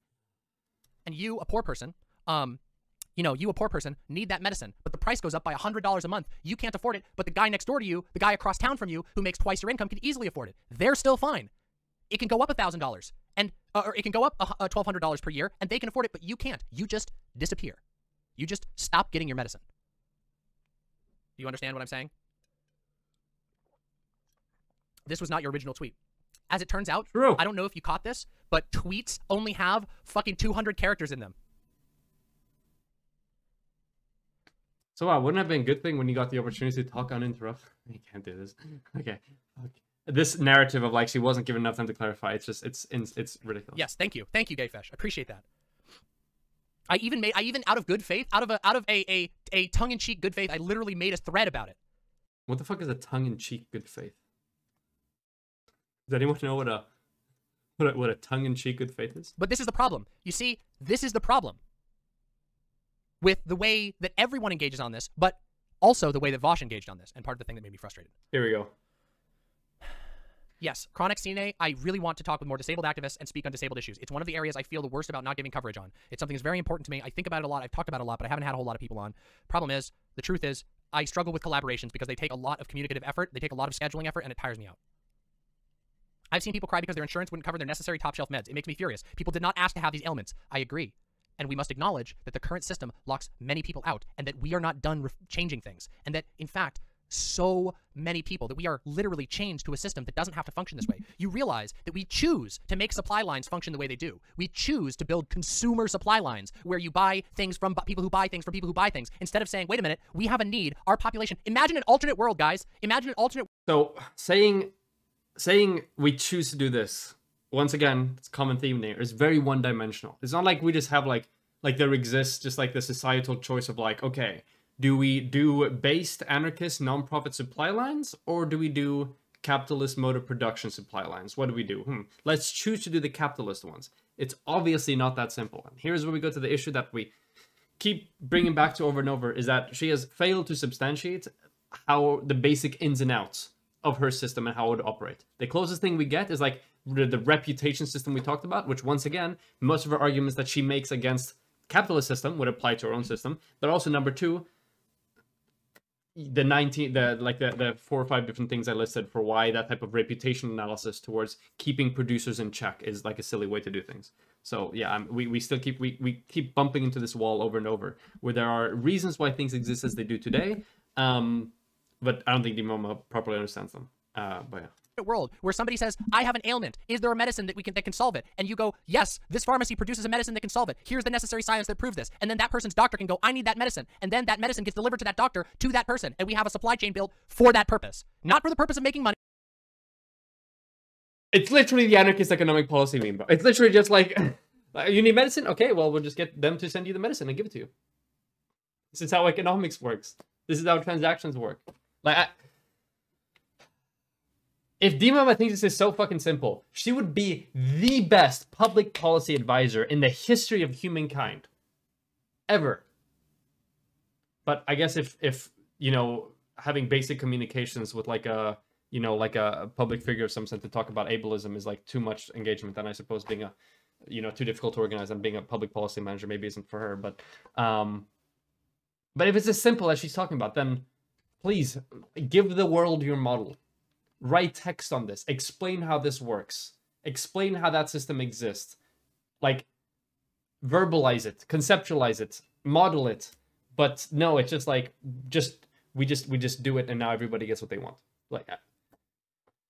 and you, a poor person, um, you know, you, a poor person, need that medicine, but the price goes up by $100 a month. You can't afford it, but the guy next door to you, the guy across town from you, who makes twice your income, can easily afford it. They're still fine. It can go up $1,000, and uh, or it can go up uh, uh, $1,200 per year, and they can afford it, but you can't. You just disappear. You just stop getting your medicine. Do you understand what I'm saying? This was not your original tweet. As it turns out, True. I don't know if you caught this, but tweets only have fucking 200 characters in them. So wow, wouldn't it have been a good thing when you got the opportunity to talk uninterrupted? You can't do this. Okay. okay. This narrative of like she wasn't given enough time to clarify, it's just it's it's, it's ridiculous. Yes, thank you, thank you, Gayfesh. I appreciate that. I even made, I even out of good faith, out of a, out of a, a, a tongue-in-cheek good faith, I literally made a thread about it. What the fuck is a tongue-in-cheek good faith? Does anyone know what a what a, what a tongue-in-cheek good faith is? But this is the problem. You see, this is the problem with the way that everyone engages on this, but also the way that Vaush engaged on this, and part of the thing that made me frustrated. Here we go. Yes, Chronic CNA, I really want to talk with more disabled activists and speak on disabled issues. It's one of the areas I feel the worst about not giving coverage on. It's something that's very important to me. I think about it a lot. I've talked about it a lot, but I haven't had a whole lot of people on. Problem is, the truth is, I struggle with collaborations because they take a lot of communicative effort, they take a lot of scheduling effort, and it tires me out. I've seen people cry because their insurance wouldn't cover their necessary top shelf meds. It makes me furious. People did not ask to have these ailments. I agree. And we must acknowledge that the current system locks many people out and that we are not done changing things. And that, in fact, so many people that we are literally chained to a system that doesn't have to function this way. You realize that we choose to make supply lines function the way they do. We choose to build consumer supply lines where you buy things from people who buy things from people who buy things instead of saying, wait a minute, we have a need. Our population. Imagine an alternate world, guys. Imagine an alternate So saying saying we choose to do this once again, it's common theme there. Is very one-dimensional. It's not like we just have like like there exists just like the societal choice of like okay, do we do based anarchist non-profit supply lines or do we do capitalist mode of production supply lines? What do we do? Hmm. Let's choose to do the capitalist ones. It's obviously not that simple. And here's where we go to the issue that we keep bringing back to over and over is that she has failed to substantiate how the basic ins and outs of her system and how it would operate. The closest thing we get is like the, reputation system we talked about, which once again, most of her arguments that she makes against capitalist system would apply to her own system. But also number two, the 19 the like the, the four or five different things i listed for why that type of reputation analysis towards keeping producers in check is like a silly way to do things. So yeah um, we, we still keep we, we keep bumping into this wall over and over where there are reasons why things exist as they do today um but i don't think the moma properly understands them. Uh but yeah world where somebody says, I have an ailment. Is there a medicine that we can that can solve it? And you go, Yes, this pharmacy produces a medicine that can solve it. Here's the necessary science that proves this. And then that person's doctor can go, I need that medicine. And then that medicine gets delivered to that doctor to that person. And we have a supply chain built for that purpose. Not for the purpose of making money. it's literally the anarchist economic policy meme bro. it's literally just like you need medicine okay well we'll just get them to send you the medicine and give it to you this is how economics works this is how transactions work like I, if Dima thinks this is so fucking simple, she would be the best public policy advisor in the history of humankind. ever. But I guess if if you know having basic communications with like a you know like a public figure of some sense to talk about ableism is like too much engagement, then I suppose being a you know too difficult to organize and being a public policy manager maybe isn't for her. But um, but if it's as simple as she's talking about, then please give the world your model. Write text on this. Explain how this works. Explain how that system exists. Like verbalize it, conceptualize it, model it. But no, it's just like just we just we just do it and now everybody gets what they want. Like that